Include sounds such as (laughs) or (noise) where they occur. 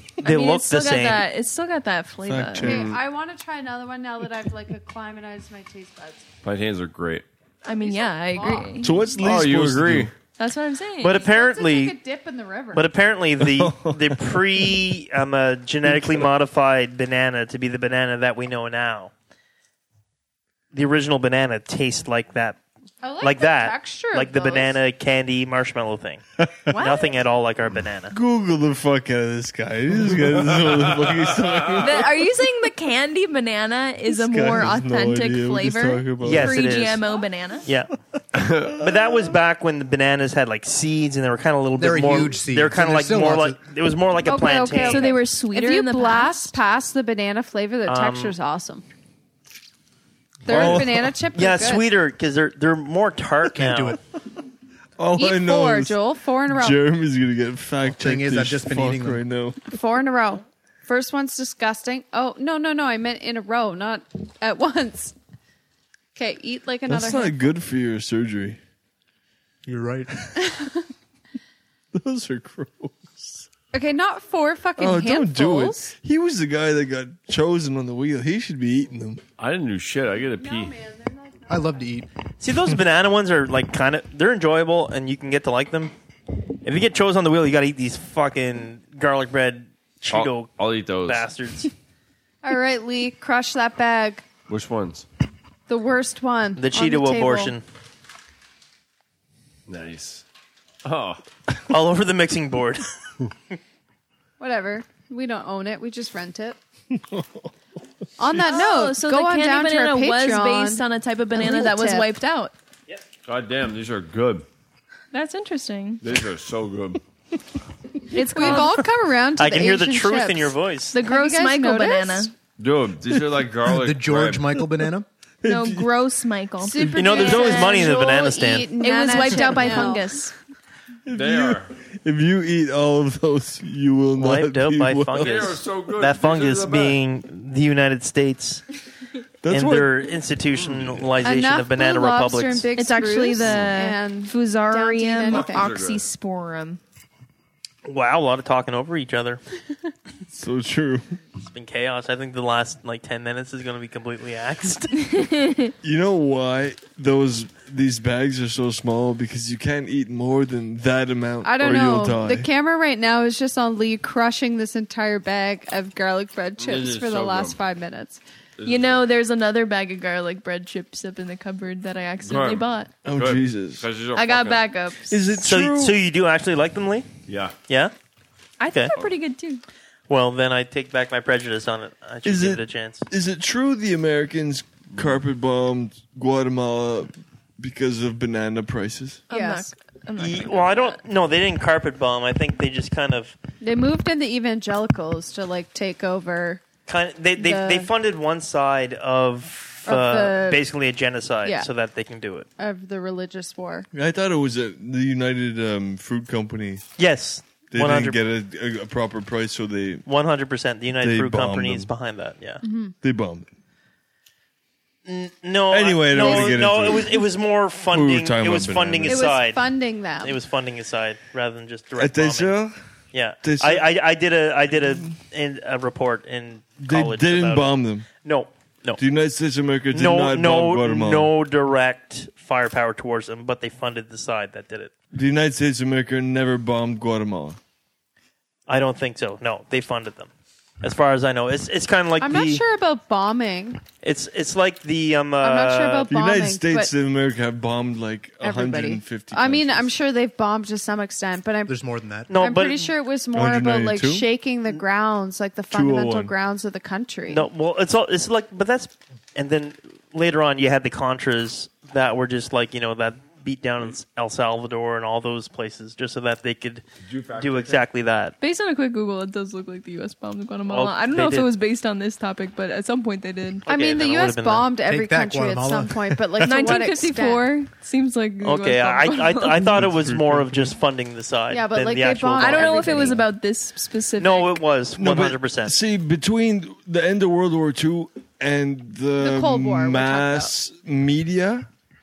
They I mean, look it's still the got same. That, it's still got that flavor. true. Okay, I want to try another one now that I've like acclimatized my taste buds. Plantains are great. I mean, yeah, I agree. So what's Lee oh, you supposed to agree? do? That's what I'm saying. But It's apparently, like a dip in the river. but apparently the (laughs) the pre um, uh, genetically modified banana to be the banana that we know now. The original banana tastes like that, I like, like, the that, texture of like the those. banana candy marshmallow thing. What? Nothing at all like our (laughs) banana. Google the fuck out of this guy. This guy doesn't know what the fuck he's talking about. The- are you saying the candy banana is a This guy more has no authentic idea what he's talking flavor? about. Yes, it Free is. GMO banana. Yeah, but that was back when the bananas had like seeds, and they were kind of a little They were bit more. huge seeds, They were kind and there's of like still more lots like it was more like a Okay, plantain. okay, So they were sweeter If you in the blast past. past the banana flavor, the texture's awesome. Third banana chip. yeah, they're good. sweeter because they're they're more tart Can't now. do it. All I Eat know four, is Joel. Four in a row. Jeremy's gonna get fact checked. Thing is, I've just been eating them. right now. Four in a row. First one's disgusting. Oh no, no, no! I meant in a row, not at (laughs) once. Okay, eat like another. That's not good for your surgery. (laughs) You're right. Those are gross. okay, not four fucking Oh, don't handfuls. do it. He was the guy that got chosen on the wheel. He should be eating them. I didn't do shit. I get a pee. I love to eat. See, those banana ones are like kind of they're enjoyable, and you can get to like them. If you get chose on the wheel, you got to eat these fucking garlic bread Cheeto I'll, I'll eat those. bastards. All right, Lee, crush that bag. Which ones? The worst one. The on the Cheeto table. abortion Nice. Oh, (laughs) all over the mixing board. (laughs) Whatever. We don't own it. We just rent it. On that Oh, note, so go the on candy down to our banana Patreon. was based on a type of banana little that was tip. wiped out. God damn, these are good. That's interesting. These are so good. It's We've called all come around. To I can the hear the Asian truth in chips. your voice. (laughs) the gross guys Michael noticed? banana. Dude, these are like garlic. (laughs) The George bread. Michael banana. (laughs) No, gross Michael. Super You know, there's always money in the banana stand. eat It was nana wiped out by chip now. fungus. They are. If you eat all of those, you will not Wiped out be by well. They are fungus. so good. That These are fungus the best. being the United States That's and what their institutionalization Enough of banana Blue Lobster republics. and Big It's actually Screws the and Fusarium Down to eat anything. oxysporum. wow, a lot of talking over each other. so true. It's been chaos. I think the last like ten minutes is going to be completely axed. (laughs) You know why those these bags are so small? Because you can't eat more than that amount, I don't or know. you'll die. The camera right now is just on Lee crushing this entire bag of garlic bread chips is for the so last good. five minutes. You know, there's another bag of garlic bread chips up in the cupboard that I accidentally Right. bought. oh Good. Jesus! 'Cause these are I got fucking- backups. Is it so, true? so you do actually like them, Lee? Yeah. Yeah. I Okay. think they're pretty good too. Well, then I take back my prejudice on it. I should Is give it- it a chance. Is it true the Americans carpet bombed Guatemala because of banana prices? I'm Yes. not, I'm not gonna E, Well, go I with don't. No, they didn't carpet bomb. I think they just kind of, They moved in the evangelicals to like take over. kind of. They they, The- they funded one side of, Of uh, the- basically a genocide, Yeah. so that they can do it. Of the religious war, I thought it was a, the United um, Fruit Company. Yes, They didn't get a, a, a proper price, so they One hundred percent. The United They Fruit bombed Company them. is behind that. Yeah. Mm-hmm. they bombed. it. No. Anyway, I don't no, wanna get no. into it it. was it was more funding. talking it was about funding it bananas. was aside. funding them. It was funding aside rather than just At direct they bombing. sell, Yeah, They I, said- I I did a I did a Mm-hmm. in a report in they college. didn't about bomb them. It. No, no, The United States of America did no, not bomb no, Guatemala. no direct firepower towards them, but they funded the side that did it. The United States of America never bombed Guatemala. I don't think so. No, they funded them. As far as I know, it's it's kind of like I'm the not sure about bombing. it's it's like the um. Uh, I'm not sure about The bombing. United States but of America have bombed like everybody. 150. I mean, I'm countries. sure they've bombed to some extent, but I'm There's more than that. no, I'm but pretty sure it was more about like 192? shaking the grounds, like the fundamental 201. grounds of the country. no. Well, it's all it's like, but that's and then later on you had the Contras that were just like you know that beat down Mm. in El Salvador and all those places just so that they could do exactly that. Based on a quick Google, it does look like the U.S. bombed Guatemala. Well, I don't they know if did. it was based on this topic, but at some point they did. I Okay, mean, the then it U.S. would've been that. bombed every Take that, country at some Guatemala. point, but like to what extent? 1954 seems like the Okay, US I, bombed I, Guatemala. I thought it was more of just funding the side. Yeah, but, than like, the they actual bombed bomb. I don't know if everybody. it was about this specific. No, it was No, one but hundred percent. See, between the end of World War II and the, The Cold War we're talking mass media,